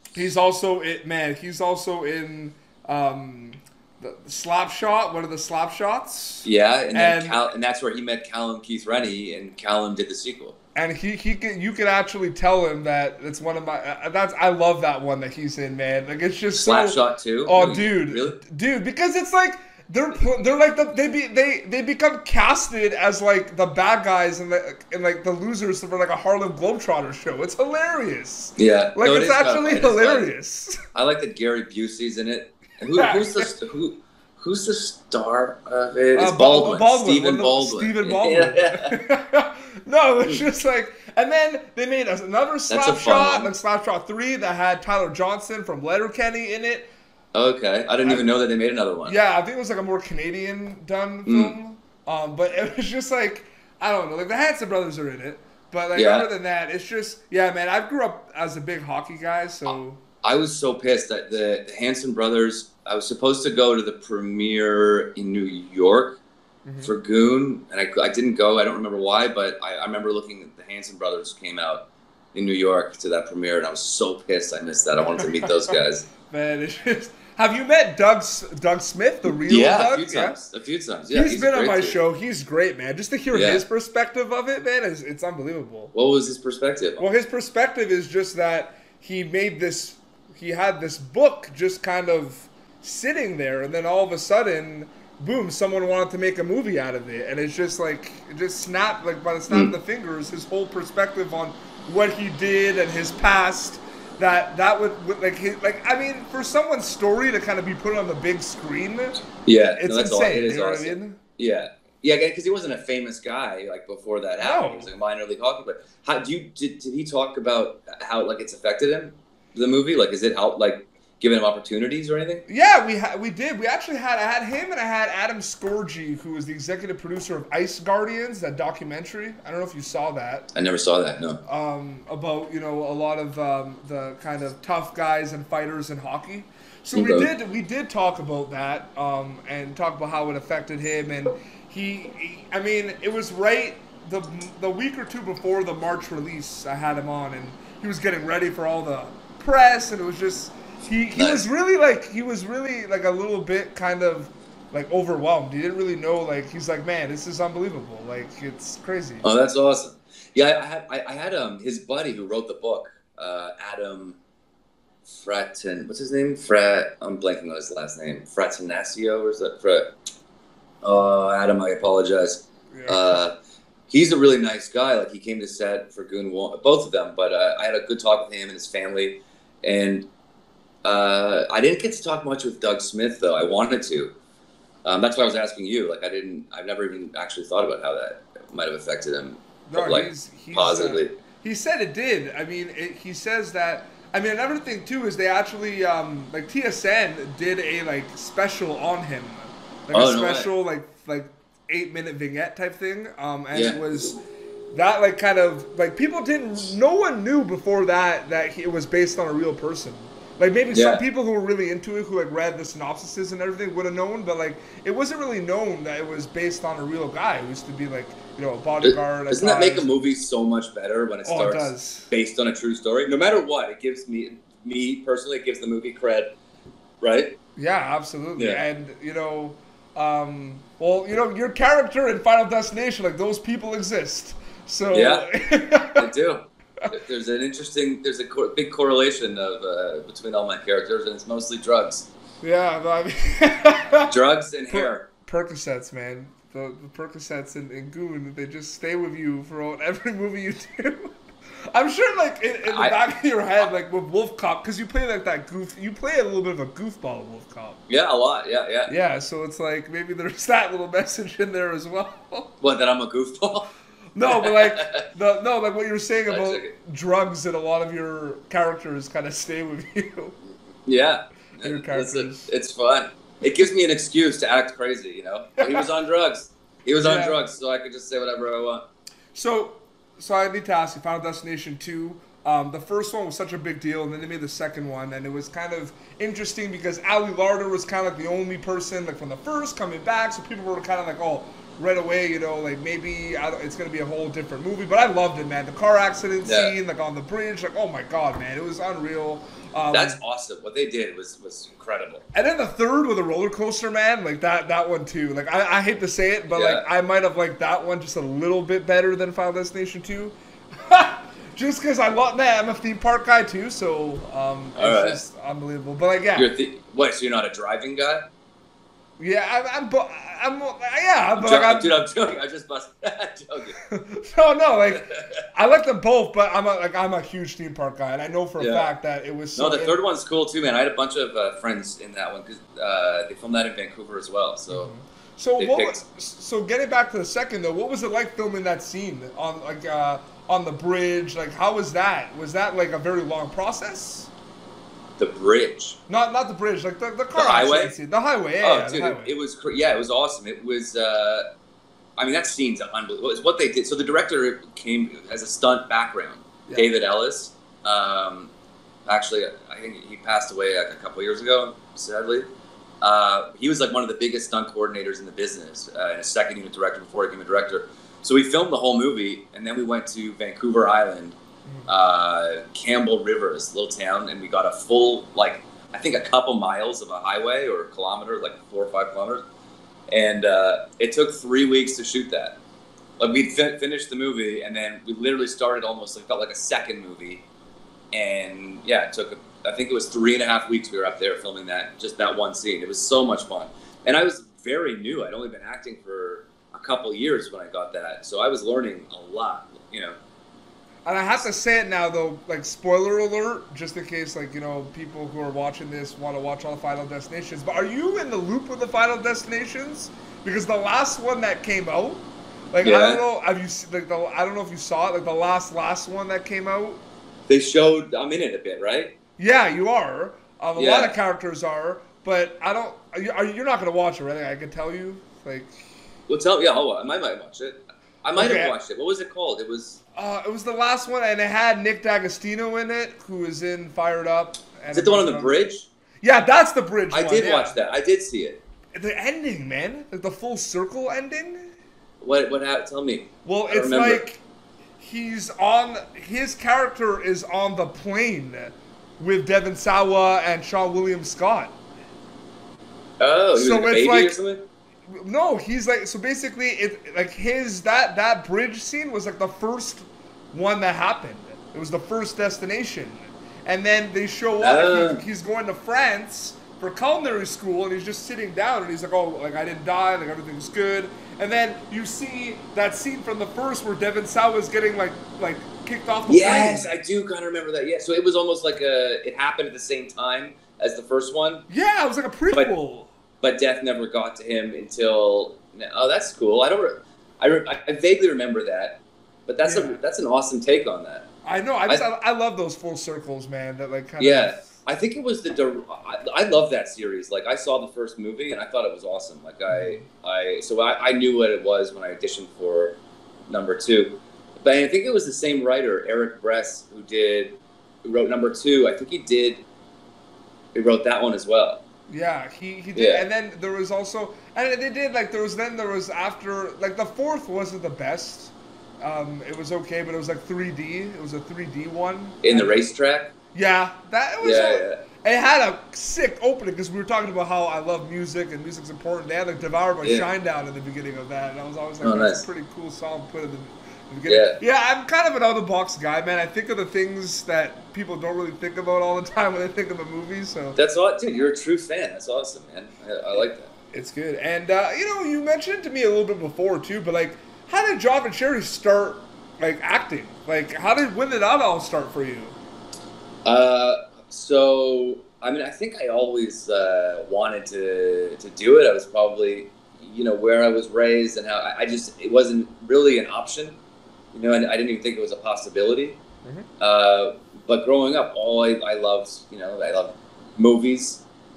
he's also it, man. He's also in um, the Slap Shot, one of the Slap Shots. Yeah, and then And- Cal, and that's where he met Callum Keith Rennie, and Callum did the sequel. and he he could, you could actually tell him that it's one of my uh, that's I love that one that he's in, man. Like it's just Slap so. shot too. Oh, Really? dude, Really? dude, because it's like they're they're like the they be they they become casted as like the bad guys and the and like the losers for like a Harlem Globetrotter show. It's hilarious. Yeah. Like No, it's tough. actually It hilarious. I like that Gary Busey's in it. Who, who's the who? Who's the star of it? It's Uh, Bal- Baldwin. Stephen Baldwin. Stephen Baldwin. Yeah. no, it's just like, and then they made us another slap shot, one. like slap shot three that had Tyler Johnson from Letterkenny in it. okay. I didn't even know that they made another one. Yeah, I think it was like a more Canadian done Hmm. film. Um, but it was just like I don't know, like the Hanson brothers are in it. But like Yeah. other than that, it's just yeah, man. I grew up as a big hockey guy, so I was so pissed that the, the Hanson brothers. I was supposed to go to the premiere in New York Mm-hmm. for Goon, and I, I didn't go. I don't remember why, but I, I remember looking at the Hanson brothers came out in New York to that premiere, and I was so pissed I missed that. I wanted to meet those guys. man, it's just. Have you met Doug Doug Smith, the real yeah, Doug? a few times. A few times. Yeah, he's been on my dude. show. He's great, man. Just to hear Yeah. his perspective of it, man, is it's unbelievable. What was his perspective? Well, his perspective is just that he made this, he had this book just kind of sitting there, and then all of a sudden, boom, someone wanted to make a movie out of it, and it's just like, it just snapped, like by the snap of hmm. the fingers, his whole perspective on what he did and his past. That that would, like his, like I mean for someone's story to kind of be put on the big screen, yeah, it's no, all, insane. it is you know awesome. what I mean? Yeah, yeah, because he wasn't a famous guy like before that happened. No. He was like a minor league hockey player. How do you did, did he talk about how like it's affected him? The movie, like, is it help like giving him opportunities or anything? Yeah, we ha- we did. We actually had I had him and I had Adam Scorgie, who was the executive producer of Ice Guardians, that documentary. I don't know if you saw that. I never saw that. No. Um, about you know a lot of um, the kind of tough guys and fighters in hockey. So we did we did talk about that um, and talk about how it affected him and he, he I mean it was right the the week or two before the March release I had him on and he was getting ready for all the press and it was just he, he was really like he was really like a little bit kind of like overwhelmed. He didn't really know like he's like man this is unbelievable like it's crazy. Oh, that's awesome. Yeah, I, I had I, I had um his buddy who wrote the book, uh, Adam Fratton. What's his name? Frat. I'm blanking on his last name. Fratinasio or is that Frat? Oh, Adam, I apologize. Yeah. Uh, he's a really nice guy. Like he came to set for Goon both of them. But uh, I had a good talk with him and his family, and uh, I didn't get to talk much with Doug Smith though. I wanted to. Um, that's why I was asking you. Like I didn't. I've never even actually thought about how that might have affected him. No, like he's, he's, positively. uh, he said it did. I mean, it, he says that. I mean, another thing too is they actually um, like TSN did a like special on him, like Oh, a no way. special like like eight minute vignette type thing. Um, and it was that like kind of like people didn't. No one knew before that that it was based on a real person. Like maybe Yeah. some people who were really into it, who like read the synopsises and everything, would have known, but like it wasn't really known that it was based on a real guy who used to be like you know a bodyguard. Doesn't that make a movie so much better when it Oh, starts based on a true story? No matter what, it gives me me personally, it gives the movie cred, right? Yeah, absolutely. Yeah. And you know, um, well, you know, your character in Final Destination, like those people exist. So Yeah. I do. There's an interesting, there's a co- big correlation of uh, between all my characters, and it's mostly drugs, yeah, I mean, drugs and hair. Percocets, man. The, the Percocets in, in Goon, they just stay with you for all- every movie you do. I'm sure, like in, in the I- back of your head, like with Wolf Cop, because you play like that goof. You play a little bit of a goofball Wolf Cop. Yeah, a lot. Yeah, yeah. Yeah, so it's like maybe there's that little message in there as well. What? That I'm a goofball? No, but like the no, like what you were saying about okay. drugs and a lot of your characters kind of stay with you. Yeah. Your It's, characters. it's fun. It gives me an excuse to act crazy. You know, he was on drugs. He was on drugs, so I could just say whatever I want. So, so I need to ask you, Final Destination two. Um, the first one was such a big deal, and then they made the second one, and it was kind of interesting because Ali Larter was kind of like the only person like from the first coming back, so people were kind of like, oh, right away, you know, like maybe it's gonna be a whole different movie. But I loved it, man. The car accident Yeah. scene, like on the bridge, like oh my god, man, it was unreal. Um, That's awesome. What they did was was incredible. And then the third with the roller coaster, man, like that that one too. Like I, I hate to say it, but Yeah. like I might have liked that one just a little bit better than Final Destination Two. just because I love man, I'm a theme park guy too, so um, it's Alright. just unbelievable. But like, yeah, You're th- what? So you're not a driving guy? Yeah, I'm, I'm, bu- I'm, yeah, but Jo- like, I'm, Dude, I'm joking. I just busted. I'm joking. no, no, like I like them both, but I'm a, like I'm a huge theme park guy, and I know for a fact that it was so No, the in- third one's cool too, man. I had a bunch of uh, friends in that one because uh, they filmed that in Vancouver as well. So So what? picked- so getting back to the second though, what was it like filming that scene on like uh, on the bridge? Like how was that? Was that like a very long process? The bridge. Not not the bridge, like the the car The highway? The highway, yeah, oh, yeah, dude, highway. it, it was yeah, it was awesome. It was. Uh, I mean, that scene's unbelievable. It's what they did. So the director came as a stunt background. Yeah. David Ellis. Um, actually, I think he passed away like a couple years ago. Sadly, uh, he was like one of the biggest stunt coordinators in the business uh, and a second unit director before he became a director. So we filmed the whole movie, and then we went to Vancouver Island, uh, Campbell River, this little town, and we got a full like I think a couple miles of a highway or a kilometer, like four or five kilometers, and uh, it took three weeks to shoot that. Like we fin- finished the movie, and then we literally started almost like felt like a second movie, and yeah, it took I think it was three and a half weeks we were up there filming that just that one scene. It was so much fun, and I was very new. I'd only been acting for a couple years when I got that, so I was learning a lot. You know, And I have to say it now though, like spoiler alert, just in case like you know people who are watching this want to watch all the Final Destinations. But are you in the loop with the Final Destinations? Because the last one that came out, like I don't know, have you like the I don't know if you saw it, like the last last one that came out. they showed I'm in it a bit, right? Yeah, you are. Um, a lot of characters are, but I don't. Are you, are you, you're not gonna watch it, right? I can tell you, like. Well, tell yeah, oh, I might might watch it. I might Okay. have watched it. What was it called? It was. Uh, it was the last one, and it had Nick D'Agostino in it, who was in Fired Up. And Is it the one on the bridge? Yeah, that's the bridge. I one, did yeah. watch that. I did see it. The ending, man, the full circle ending. What what happened? Tell me. Well, it's remember. like he's on. His character is on the plane with Devon Sawa and Seann William Scott. Oh, So it's like-. No, he's like so basically it like his that that bridge scene was like the first one that happened. It was the first destination. And then they show up Ah. he- he's going to France for culinary school and he's just sitting down and he's like, "Oh, like I didn't die, like everything's good." And then you see that scene from the first where Devin Devon Sawa's getting like like kicked off the Yes, plane. I do kind of remember that. Yeah, so it was almost like a. It happened at the same time as the first one, Yeah, it was like a prequel. but death never got to him until. Oh, that's cool. I don't. I, re- I vaguely remember that, but that's Yeah. a that's an awesome take on that. I know. I just I, I- I love those full circles, man. That like kind Yeah, of I think it was the. I, I love that series. Like I saw the first movie and I thought it was awesome. Like I, I so I, I knew what it was when I auditioned for number two, but I think it was the same writer Eric Bress who did, who wrote number two. I think he did. He wrote that one as well. Yeah, he, he did, Yeah. and then there was also, and they did like there was then there was after like the fourth wasn't the best. Um, it was okay, but it was like 3D. It was a 3D one. In the racetrack. Yeah, that was. Yeah, a- yeah. It had a sick opening because we were talking about how I love music and music's important. They had like Devour by Yeah. Shinedown in the beginning of that, and I was always like, Oh, that's nice. a pretty cool song put in the. Yeah. yeah, I'm kind of an out of the box guy, man. I think of the things that people don't really think about all the time when they think of a movie. So That's all, dude. You're a true fan. That's awesome, man. I, I like that. It's good. And uh, you know, you mentioned to me a little bit before too, but like, how did Jonathan Cherry start like acting? Like, how did when did that all start for you? Uh, so I mean, I think I always uh, wanted to to do it. I was probably, you know, where I was raised and how I, I just it wasn't really an option. You know, and I didn't even think it was a possibility. Mhm. Uh, but growing up, all I, I loved, you know, I loved movies,